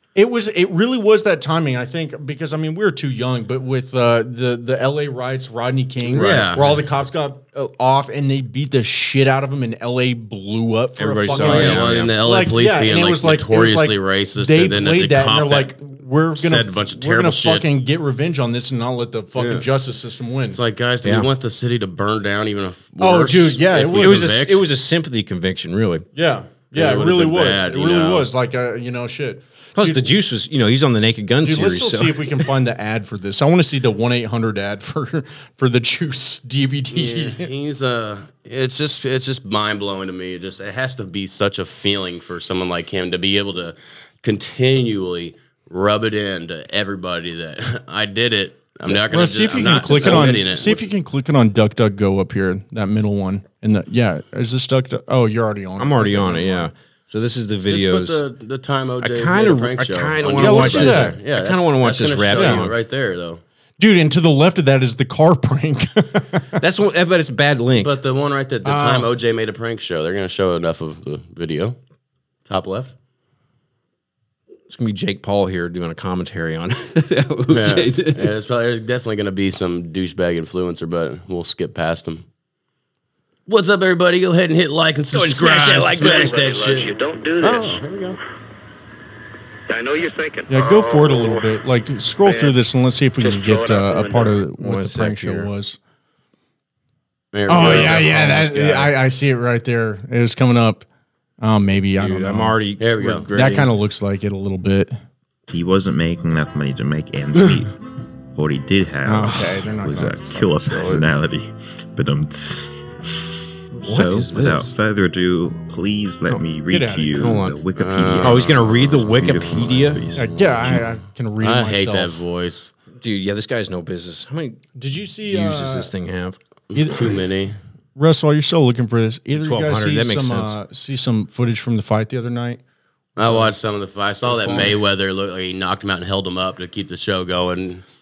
It was it really was that timing, I think, because I mean we were too young, but with uh, the the LA riots, Rodney King, Right. where all the cops got uh, off and they beat the shit out of him, and LA blew up. For Everybody a fucking saw Oh, it, yeah, minute. well, yeah. and the LA Like, police yeah, being and it like, was like it was like notoriously racist, They and then the played that, and cop they're that- like, "We're gonna said a bunch of we're terrible gonna shit." fucking get revenge on this, and not let the fucking Yeah. justice system win." It's like, guys, do Yeah. we want the city to burn down even if Oh, worse? dude, yeah, if it we it was a, evict? it was a sympathy conviction, really. yeah, yeah, it it, would've really been was. bad, it you really know? was like uh, you know shit. Plus, the juice was you know he's on the Naked Gun Dude, let's series. still So. see if we can find the ad for this. I want to see the one eight hundred ad for for the Juice DVD. Yeah, he's uh it's just it's just mind blowing to me. It just it has to be such a feeling for someone like him to be able to continually rub it in to everybody that I did it. I'm not gonna Well, ju- see if I'm you can not click it on. admitting it. See if you can click it on DuckDuckGo up here, that middle one. And the yeah, is this Duck? Oh, you're already on. I'm already on it. Yeah. So this is the videos. Just put the, the time OJ I did kind a of, prank I show kind on of Yeah, want to YouTube. let's watch do this. that. Yeah, I kind that's- of want to watch that's this gonna rap show you song. right there though. dude. And to the left of that is the car prank. That's one, but it's a bad link. But the one right there, Uh, the time OJ made a prank show, they're gonna show enough of the video. Top left. It's gonna be Jake Paul here doing a commentary on. Yeah, okay. yeah there's probably there's definitely going to be some douchebag influencer, but we'll skip past them. What's up, everybody? Go ahead and hit like and ahead and subscribe. smash that like button. smash that You shit. don't do this. Oh, here we go. I know you're thinking. "Oh, yeah, go forward a little bit. Like scroll through this and let's see if we can Just throw get it out uh, the a part window. of One what the sec prank show here. was. There we Oh go. yeah, yeah, Almost that, got it. I, I see it right there. It was coming up. Oh, maybe I don't know. I'm already. There we go. that kind of looks like it a little bit. he wasn't making enough money to make ends meet. what he did have Oh, Okay, they're not was gonna a killer personality. But um, so is without this? further ado, please let me read out of to Oh, here. you Hold on. the Wikipedia. Oh, he's gonna read the of beautiful Wikipedia? masterpiece. Uh, yeah, I, I can read. I myself. hate that voice. dude. Yeah, this guy's no business. How many Did you see? views uh, does this thing have? Too many. Russell, you're still looking for this. Either you guys 1200, see that makes some uh, see some footage from the fight the other night. I watched some of the fight. I saw that Mayweather look like he knocked him out and held him up to keep the show going.